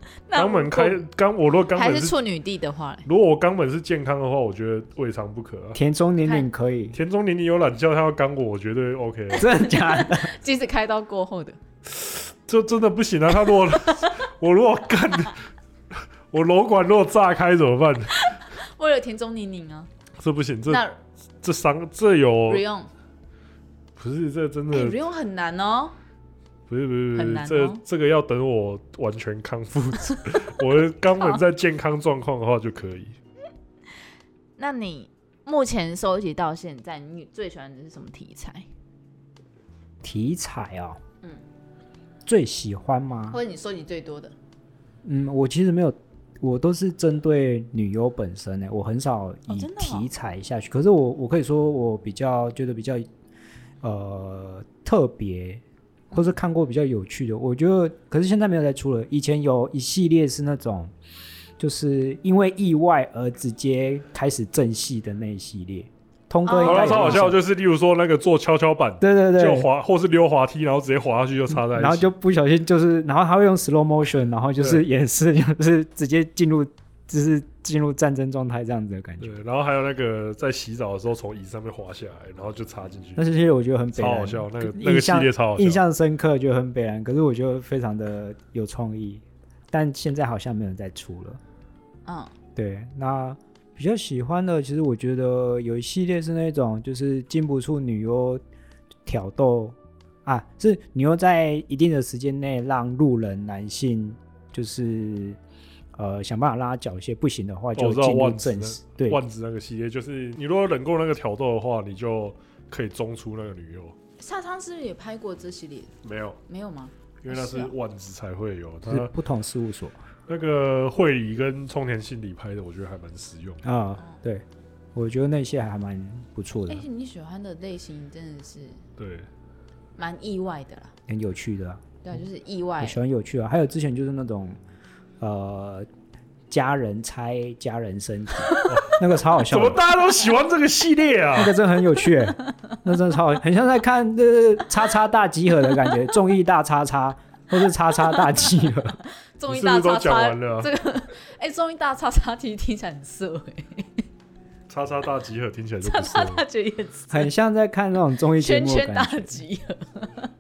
那肛门开如果肛我如果肛还门是是处女地的话嘞，如果我肛门是健康的话，我觉得未尝不可啊。田中年龄可以，田中年龄有懒觉，他要干我，我绝对 OK。啊真的假的？即使开刀过后的，这真的不行啊！他如果 我如果干， 我楼管如果炸开怎么办？为了田中宁宁啊，这不行，这那这伤这有 r i o n 不是这真哎的 r i o n 很难哦，不是不是不很是难哦这这个要等我完全康复， 我的肛门在健康状况的话就可以。那你目前收集到现在，你最喜欢的是什么题材？题材哦，嗯最喜欢吗？或者你收集最多的？嗯，我其实没有，我都是针对女优本身欸呢，我很少以真的哦题材下去。可是我我可以说，我比较觉得比较呃特嗯别，或是看过比较有趣的，我觉得。可是现在没有再出了，以前有一系列是那种。就是因为意外而直接开始正戏的那一系列，通哥哦应好该了，也超好有笑，就是例如说那个做跷跷板，对对对，就滑或是溜滑梯，然后直接滑下去就插在一起，然后就不小心就是，然后他会用 slow motion，然后就是对演示，就是直接进入就是进入战争状态这样子的感觉对。，然后还有那个在洗澡的时候从椅子上面滑下来，然后就插进去，那这些我觉得很北超好蓝笑，那个印那个系象列超好笑。印象深刻，觉得很北然，可是我觉得非常的有创意，但现在好像没有再出了。嗯，对，那比较喜欢的，其实我觉得有一系列是那种就是禁不住女优挑逗啊，是女优在一定的时间内让路人男性就是呃想办法让他缴械，不行的话就哦我知道进入万子正那史。对，万子那个系列，就是你如果忍过那个挑逗的话，你就可以中出那个女优。沙滩是不是也拍过这系列？没有，没有吗？因为那是是啊万子才会有。就是他不同事务所那个惠理跟冲田信里拍的，我觉得还蛮实用的。啊、对，我觉得那些还蛮不错啊哎、的，你喜欢的类型真的是对，蛮意外的啦。很有趣的啊、对啊，就是意外我喜欢有趣啊。还有之前就是那种，呃，家人拆家人 身体，那个超好怎笑么的，大家都喜欢这个系列啊 那？个真的很有趣欸、那真的超好，很像在看呃叉叉大集合的感觉，综艺大叉叉或是叉叉大集合， 综你艺是不大是都叉讲叉完，了啊？这个哎，综艺大叉 叉其实听起来很色哎、叉叉大集合听起来就叉不是叉 了。大觉得也是很像在看那种综艺节圈目的圈大感觉，集合，